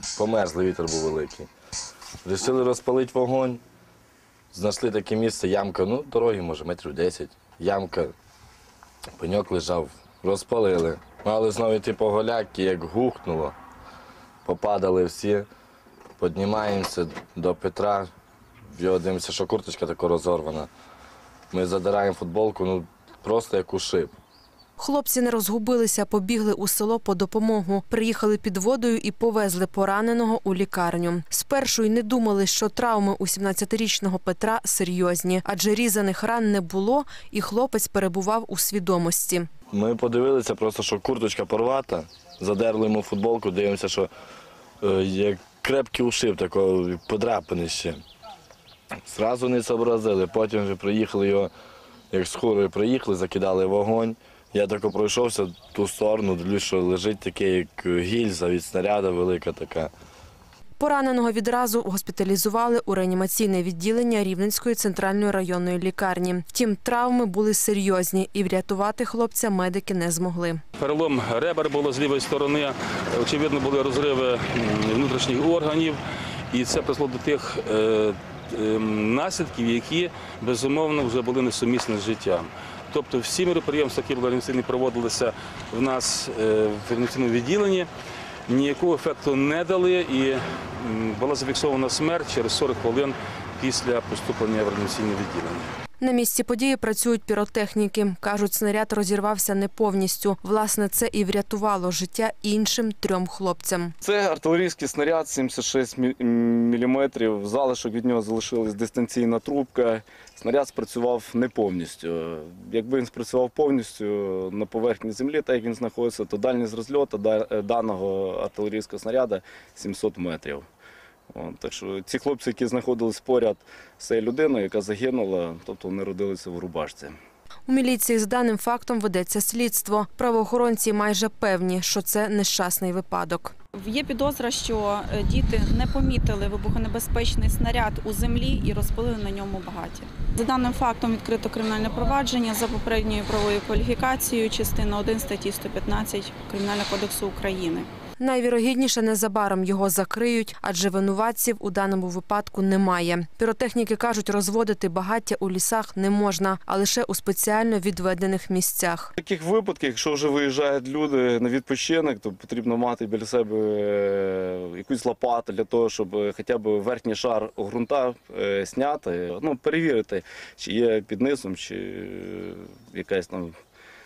Померзли, вітер був великий. Рішили розпалити вогонь. Знайшли таке місце, ямка, ну, дороги, може, метрів 10. Ямка, пеньок лежав, розпалили. Мали знову йти по голяки, як гухнуло. Попадали всі, піднімаємося до Петра, в його дивимося, що курточка така розорвана. Ми задираємо футболку, ну просто як ушиб. Хлопці не розгубилися, побігли у село по допомогу. Приїхали під водою і повезли пораненого у лікарню. Спершу й не думали, що травми у 17-річного Петра серйозні, адже різаних ран не було, і хлопець перебував у свідомості. Ми подивилися, просто що курточка порвата, задерли йому футболку, дивимося, що е, як крепкий ушиб, такого подрапаний ще. Зразу не зобразили, потім вже приїхали його, як з хурою приїхали, закидали вогонь. Я тако пройшовся в ту сторону, дивлюсь, що лежить таке, як гільза від снаряду велика така. Пораненого відразу госпіталізували у реанімаційне відділення Рівненської центральної районної лікарні. Втім, травми були серйозні і врятувати хлопця медики не змогли. Перелом ребер було з лівої сторони. Очевидно, були розриви внутрішніх органів, і це призвело до тих е, е, наслідків, які безумовно вже були несумісні з життям. Тобто всі міроприємства, які були проводилися в нас е, в реанімаційному відділенні, ніякого ефекту не дали, і була зафіксована смерть через 40 хвилин після поступлення в реанімаційне відділення. На місці події працюють піротехніки. Кажуть, снаряд розірвався не повністю. Власне, це і врятувало життя іншим трьом хлопцям. Це артилерійський снаряд 76 мм. Залишок від нього залишилась дистанційна трубка. Снаряд спрацював не повністю. Якби він спрацював повністю на поверхні землі, так як він знаходиться, то дальність розльоту даного артилерійського снаряда 700 метрів. От, так що ці хлопці, які знаходились поряд з цією людиною, яка загинула, тобто вони родилися в рубашці. У міліції з даним фактом ведеться слідство. Правоохоронці майже певні, що це нещасний випадок. Є підозра, що е, діти не помітили вибухонебезпечний снаряд у землі і розпалили на ньому багаття. За даним фактом відкрито кримінальне провадження за попередньою правовою кваліфікацією, частина 1 статті 115 Кримінального кодексу України. Найвірогідніше незабаром його закриють, адже винуватців у даному випадку немає. Піротехніки кажуть, розводити багаття у лісах не можна, а лише у спеціально відведених місцях. В таких випадках, якщо вже виїжджають люди на відпочинок, то потрібно мати біля себе е, якусь лопату для того, щоб хоча б верхній шар ґрунта е, зняти, ну, перевірити, чи є під низом, чи е, якась там